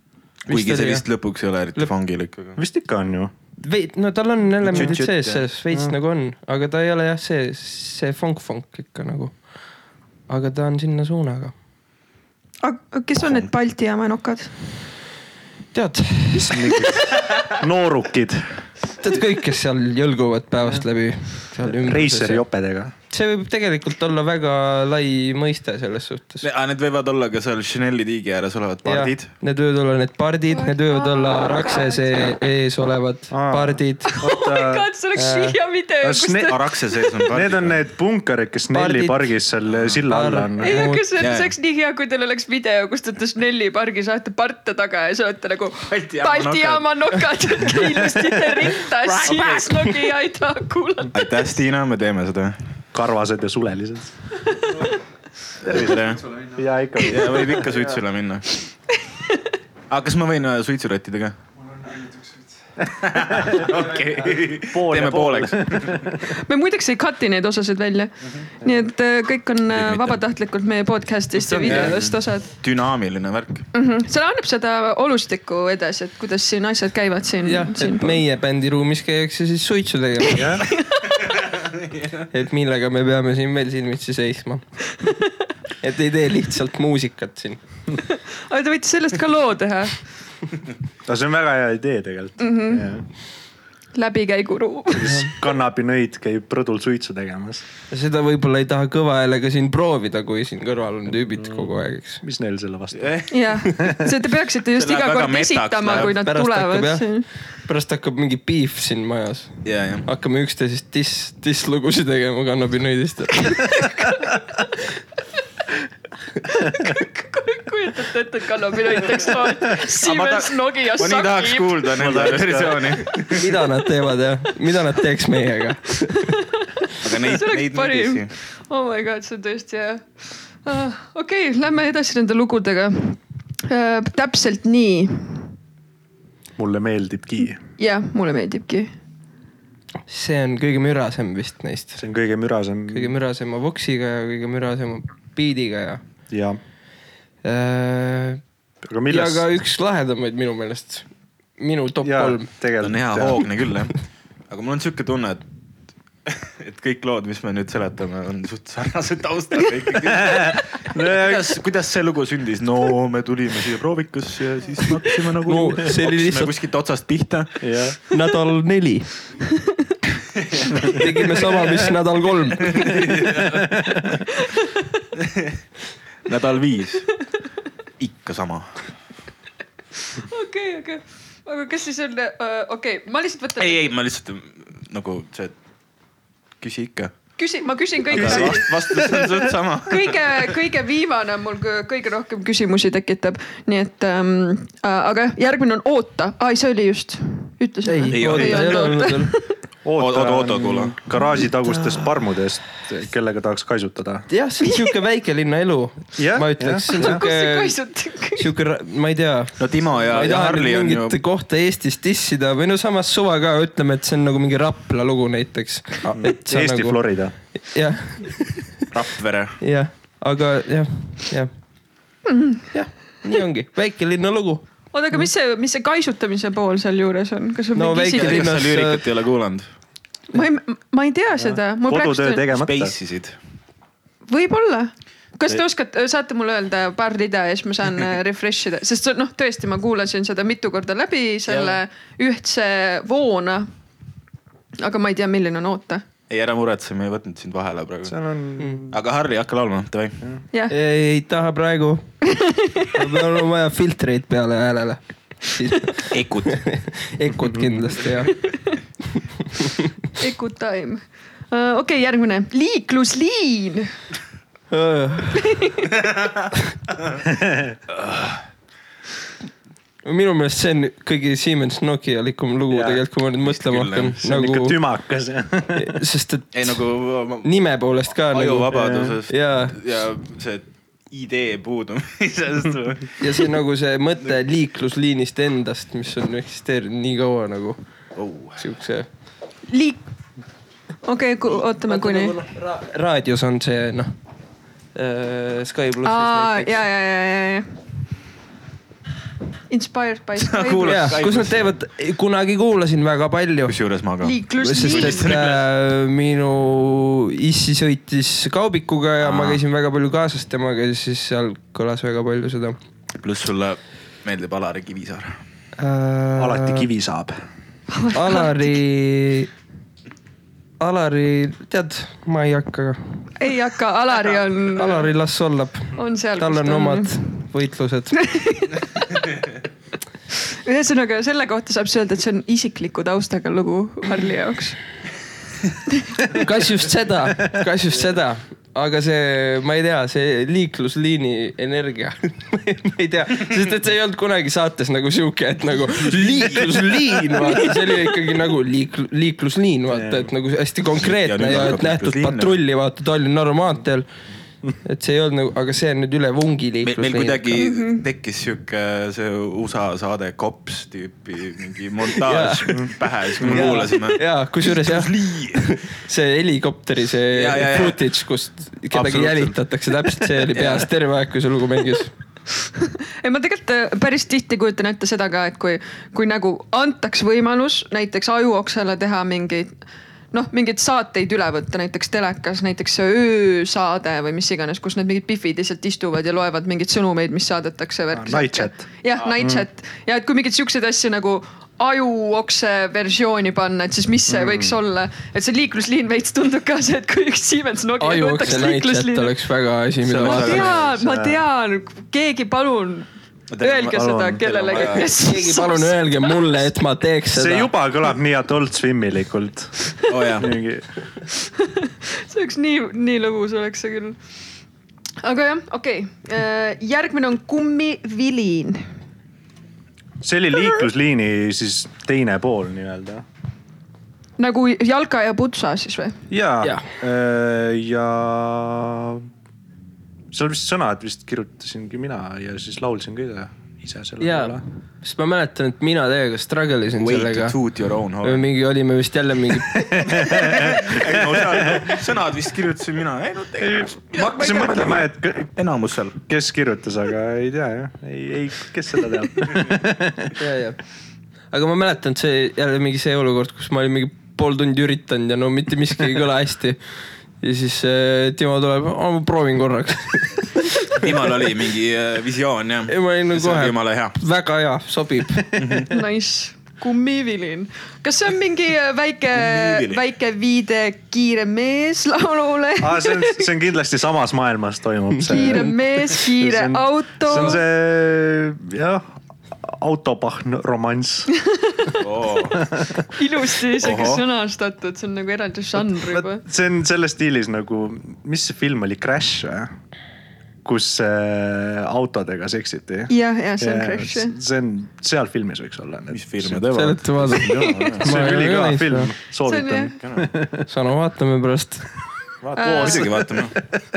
kuigi see oli, vist lõpuks ei ole eriti Lõp- fungilik , aga . vist ikka on ju . veid , no tal on elemendid Tšüt-tšüt, sees , jah. selles veits nagu on , aga ta ei ole jah , see , see funk-funk ikka nagu . aga ta on sinna suunaga . kes on need Balti jaama nokad ? tead , noorukid , tead kõik , kes seal jõlguvad päevast läbi seal reiseri ümbruses . jopedega . see võib tegelikult olla väga lai mõiste selles suhtes . Need võivad olla ka seal Chanel'i tiigi ääres olevad pardid . Need võivad olla need pardid , need võivad olla rakse see ees olevad Aa. pardid . oota , see oleks siia video , kus ne- ta Arakse sees on pardid . need on . need punkarid , kes Nelli Pardid. pargis seal silla all on . ei , aga see jaa. see oleks nii hea , kui teil oleks video , kus te olete Snelli pargis , olete parte taga ja siis olete nagu Balti jaama Balti jaama nokad , kindlasti te ritta , siis Nokia ei taha kuulata . aitäh , Stiina , me teeme seda . karvased ja sulelised . ja ja ikkagi . võib ikka suitsule minna . aga kas ma võin äh, suitsurottida ka ? okei , Pool ja teeme pool. pooleks . me muideks ei cut'i neid osasid välja . nii et äh, kõik on äh, Mhm. mitte. vabatahtlikult meie podcast'ist ja See on hea. videost osad dünaamiline värk . mm . -hmm. see annab seda olustikku edasi , et kuidas siin asjad käivad siin jah ,, siin et . meie bändi ruumis käiakse siis suitsu tegemas . et millega me peame siin veel silmitsi seisma . et ei tee lihtsalt muusikat siin . aga te võite sellest ka loo teha , no see on väga hea idee tegelikult mm . -hmm. läbikäiguruum . siis kannabinõid käib rõdul suitsu tegemas . seda võib-olla ei taha kõva häälega siin proovida , kui siin kõrval on tüübid kogu aeg , eks . mis neil selle vastu ? jah , see te peaksite just See läheb iga väga kord metaks esitama , läheb. kui nad pärast hakkab tulevad jah siin ., pärast hakkab mingi beef siin majas . ja , ja . hakkame üksteisest diss , disslugusid tegema kannabinõidist . kujutate ette , et Kallo Piret , eks ole , Siemens , Nokia , ma nii tahaks Sakib . kuulda nende tahaks ka. versiooni . mida nad teevad ja mida nad teeks meiega ? aga neid see , oleks neid parim niiviisi .. oh my god , see on tõesti hea uh, . okei okay, , lähme edasi nende lugudega uh, . täpselt nii , mulle meeldibki , jah , mulle meeldibki . see on kõige mürasem vist neist . see on kõige mürasem kõige mürasema voksiga ja kõige mürasema biidiga ja ja , äh, . aga ja millest ka ? üks lahedamaid minu meelest , minu top ja. kolm . ta on hea . hoogne küll jah , aga mul on sihuke tunne , et , et kõik lood , mis me nüüd seletame , on suht sarnase taustaga ikkagi . kuidas , kuidas see lugu sündis ? no me tulime siia proovikusse ja siis hakkasime nagu No, see oli hakkasime lihtsalt- kuskilt otsast pihta . jah , nädal neli . tegime sama , mis nädal kolm . nädal viis , ikka sama . okei , aga , aga kas siis on uh, , okei okay, , ma lihtsalt võtan , ei , ei ma lihtsalt nagu see , küsi ikka . küsin , ma küsin kõik aga ära . vast, vastus on suht sama . kõige , kõige viimane mul kõ- kõige rohkem küsimusi tekitab , nii et ähm, äh, aga jah, järgmine on oota , ai , see oli just , ütlesin . Ei olnud, ei oota , Oota, oota, oota , kuula. kuula . garaažitagustest parmudest , kellega tahaks kaisutada . jah , see on sihuke väikelinna elu , Jah, ma ütleks , see on kus see sihuke , kaisutab ? sihuke , ma ei tea no Timo ja ma ei , ja taha Harli nüüd on mingit ju ju... kohta Eestis dissida või no samas suva ka , ütleme , et see on nagu mingi Rapla lugu näiteks . Ah, Eesti nagu... . Florida . jah , Rakvere . jah , aga jah , jah , jah , nii ongi , väikelinna lugu . oota , aga mis see , mis see kaisutamise pool sealjuures on , kas on No mingi väike- isik , kas sa Linnas- lüürikat ei ole kuulanud ? ma ei , ma ei tea seda , mul kodutöö praegu , tegemata . Space isid võib-olla . kas te oskate , saate mulle öelda paar rida ja siis ma saan äh, refresh ida , sest see- noh , tõesti , ma kuulasin seda mitu korda läbi , selle ühtse voona . aga ma ei tea , milline on oota ei , ära muretse , me ei võtnud sind vahele praegu . seal on aga Harri , hakka laulma , davai . Mm. jah , ei ei taha praegu . mul on vaja filtreid peale häälele . Ekut . Ekut kindlasti jah . Eku time . okei , järgmine , liiklusliin . Äh. minu meelest see on kõige Siemens Nokia likum lugu Jaa. tegelikult , kui ma nüüd mõtlema Vist küll, hakkan jah. . see on ikka nagu , tümakas sest et ei nagu nime poolest ka nagu ajuvabadusest ja, Jaa. ja see idee puudumisest või ? ja see nagu see mõte liiklusliinist endast , mis on eksisteerinud nii kaua nagu oh. . siukse . liik , okei okay, , ootame , kuni . raadios on see noh , Sky aa , plussis ja , ja , ja , ja , ja . Inspired by Sky kuulad- jaa pluss , Sky kus nad plussi. teevad , kunagi kuulasin väga palju , kusjuures ma ka . sest liiklusliin et . äh, minu issi sõitis kaubikuga ja ma Aa. käisin väga palju kaasas temaga ja siis seal kõlas väga palju seda . pluss sulle meeldib Alari Kivisaar . Äh, alati . kivi saab . Alari , Alari , tead , ma ei hakka , ei hakka , Alari on , Alari las olla . on seal . Mm. tal on omad võitlused . ühesõnaga selle kohta saab siis öelda , et see on isikliku taustaga lugu Harli jaoks . kas just seda , kas just seda , aga see , ma ei tea , see liiklusliini energia , ma ei tea , sest et see ei olnud kunagi saates nagu sihuke , et nagu liiklusliin , vaata , see oli ikkagi nagu liik- , liiklusliin , vaata , et nagu hästi Ja nüüd konkreetne ja hakkab et nähtud liiklusliin. patrulli , vaata Tallinna maanteel . et see ei olnud nagu , aga see on nüüd üle vungi meil , meil liiklusliin . kuidagi Mhm. tekkis sihuke see USA saade Cops tüüpi mingi montaaž pähe , siis kui me kuulasime . ja kusjuures jah , see helikopteri see Jaa, jaa, jaa. footage , kust kedagi Absoluutselt. jälitatakse , täpselt see oli peas terve aeg , kui see lugu mängis ei , ma tegelikult äh, päris tihti kujutan ette seda ka , et kui , kui nagu antaks võimalus näiteks ajuoksele teha mingeid noh , mingeid saateid üle võtta , näiteks telekas , näiteks see öösaade või mis iganes , kus need mingid pihvid lihtsalt istuvad ja loevad mingeid sõnumeid , mis saadetakse . Nightchat. Ah. jah , Nightchat ja et kui mingeid siukseid asju nagu ajuokse versiooni panna , et siis mis see võiks olla , et see liiklusliin veits tundub ka see , et kui üks Siemens Nokia võtaks ajuokse liiklusliini nightchat . oleks väga asi , mida See ma oleks vaadata . tean , ma see- tean , keegi palun öelge palun, seda teil on kellelegi , vaja- kes . keegi palun . öelge mulle , et ma teeks see seda . juba kõlab nii Adult Swimilikult . oo Oh, jaa , mingi see oleks nii , nii lõbus oleks see küll . aga jah , okei okay. , järgmine on kummivilin . see oli liiklusliini siis teine pool nii-öelda . nagu jalka ja putsa siis või ? ja , Jah. ja seal vist sõnad vist kirjutasingi mina ja siis laulsin ka ise , ise selle jaa peale ., sest ma mäletan , et mina teiega struggle isin way to sellega . toot your own me horn . mingi olime vist jälle mingi , sõnad vist kirjutasin mina , ei no tegelikult . ma hakkasin mõtlema , et k- enamus seal . kes kirjutas , aga ei tea jah , ei , ei , kes seda teab . aga ma mäletan , et see jälle mingi see olukord , kus ma olin mingi pool tundi üritanud ja no mitte miski ei kõla hästi . ja siis äh, Timo tuleb , ma proovin korraks . Imal oli mingi äh, visioon jah . ei ma olin nagu see kohe oli jumala hea . väga hea , sobib . Nice , kummivilin . kas see on mingi äh, väike Kummivilin. , väike viide Kiire mees laulule ? aa , see on , see on kindlasti samas maailmas toimub see . kiire mees , kiire See on- auto see . on see jah , autopahn romanss . ilusti isegi Ohoh. sõnastatud , see on nagu eraldi žanr juba . see on selles stiilis nagu , mis see film oli , Crash või ? kus äh, autodega seksiti . jah , jah , see on Crash jah . see on , seal filmis võiks olla . mis filme see teevad ? olete vaadanud ? see on ülikõva film , See soovitan on . Sano , vaatame pärast . muidugi vaatame .